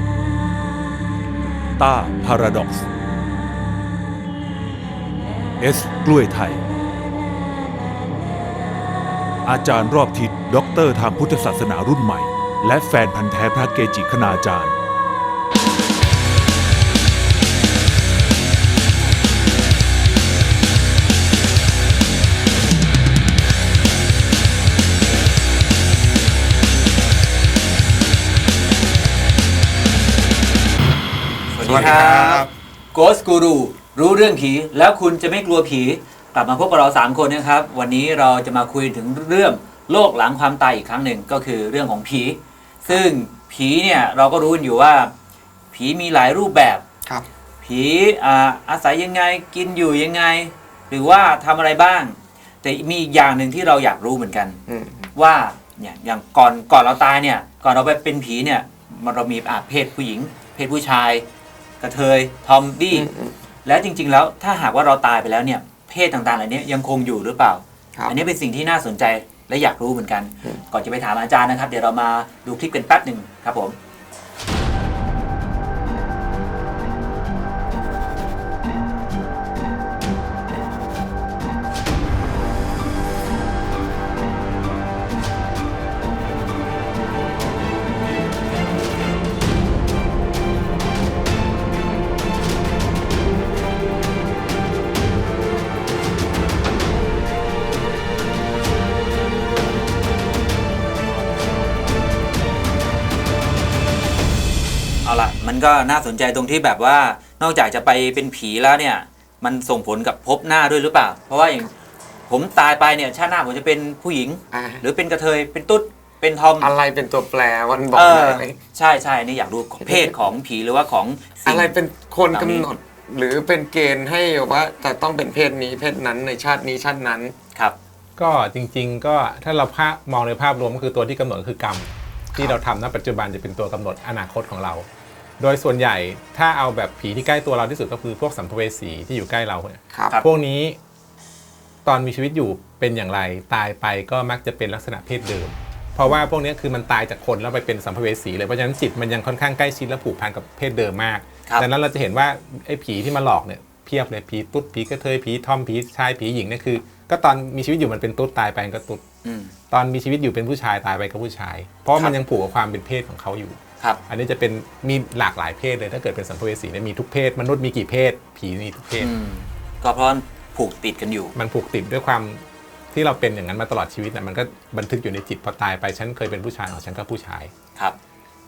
ต้าพาราด็อกซ์เอสกล้วยไทย อาจารย์รอบทิศด็อกเตอร์ทางพุทธศาสนารุ่นใหม่ และแฟนพันธ์แท้พระเกจิคณาจารย์ วัสดีครับโกสกูรูรู้เรื่องผีแล้วคุณจะไม่กลัวผี กลับมาพบกับเรา 3 คนนะครับ วันนี้เราจะมาคุยถึงเรื่องโลกหลังความตายอีกครั้งหนึ่งก็คือเรื่องของผี ซึ่งผีเนี่ยเราก็รู้กันอยู่ว่า ผีมีหลายรูปแบบครับ ผีอ่าอาศัยยังไงกินอยู่ยังไง หรือว่าทำอะไรบ้าง แต่มีอีกอย่างหนึ่งที่เราอยากรู้เหมือนกันอืมว่าเนี่ยอย่างก่อนก่อนเราตายเนี่ย ก่อนเราไปเป็นผีเนี่ยมันเรามีอาเพศผู้หญิง เพศผู้ชาย กระเทยทอมดี้อืมอืมและจริง ๆ แล้วถ้าหากว่าเราตายไปแล้วเนี่ย เพศต่างๆเหล่านี้ยังคงอยู่หรือเปล่าครับอันนี้เป็นสิ่งที่น่าสนใจและอยากรู้เหมือนกันอืมก่อนจะไปถามอาจารย์นะครับ เดี๋ยวเรามาดูคลิปกันแป๊บหนึ่งครับผม มันก็น่าสนใจตรงที่แบบว่านอกจากจะไปเป็นผีแล้วเนี่ย มันส่งผลกับภพหน้าด้วยหรือเปล่า เพราะว่าอย่างผมตายไปเนี่ยชาติหน้าผมจะเป็นผู้หญิง อ่า หรือเป็นกระเทยเป็นตุ๊ดเป็นทอมอะไรเป็นตัวแปรวันบอกเออได้ไหมใช่ใช่นี่อยากรู้เพศของผีหรือว่าของสิ่ง อะไรเป็นคนเหล่านี้กำหนด หรือเป็นเกณฑ์ให้ว่าจะต้องเป็นเพศนี้เพศนั้นในชาตินี้ชาตินั้น ครับ ก็จริงๆ ก็ถ้าเราภาพมองในภาพรวมก็คือตัวที่กำหนดก็คือกรรม ที่เราทำณปัจจุบันจะเป็นตัวกำหนดอนาคตของเรา โดยส่วนใหญ่ถ้าเอาแบบผีที่ใกล้ตัวเราที่สุดก็คือพวกสัมภเวสีที่อยู่ใกล้เราเนี่ยครับครับ พวกนี้ตอนมีชีวิตอยู่เป็นอย่างไรตายไปก็มักจะเป็นลักษณะเพศเดิม เพราะว่าพวกนี้คือมันตายจากคนแล้วไปเป็นสัมภเวสีเลยเพราะฉะนั้นจิตมันยังค่อนข้างใกล้ชิดและผูกพันกับเพศเดิมมากครับ ดังนั้นเราจะเห็นว่าไอ้ผีที่มาหลอกเนี่ยเพียบเลยผีตุ๊ดผีกระเทยผีทอมผีชายผีหญิงเนี่ยคือ ก็ตอนมีชีวิตอยู่มันเป็นตุ๊ดตายไปมันก็ตุ๊ด อืม ตอนมีชีวิตอยู่เป็นผู้ชายตายไปก็ผู้ชาย เพราะว่าครับมันยังผูกกับความเป็นเพศของเขาอยู่ ครับ อันนี้จะเป็นมีหลากหลายเพศเลยถ้าเกิดเป็นสัมภเวสีเนี่ยมีทุกเพศ มนุษย์มีกี่เพศ ผีมีทุกเพศอืมก็เพราะผูกติดกันอยู่ มันผูกติดด้วยความที่เราเป็นอย่างนั้นมาตลอดชีวิตนะมันก็บันทึกอยู่ในจิตพอตายไปฉันเคยเป็นผู้ชายของฉันก็ผู้ชาย ครับ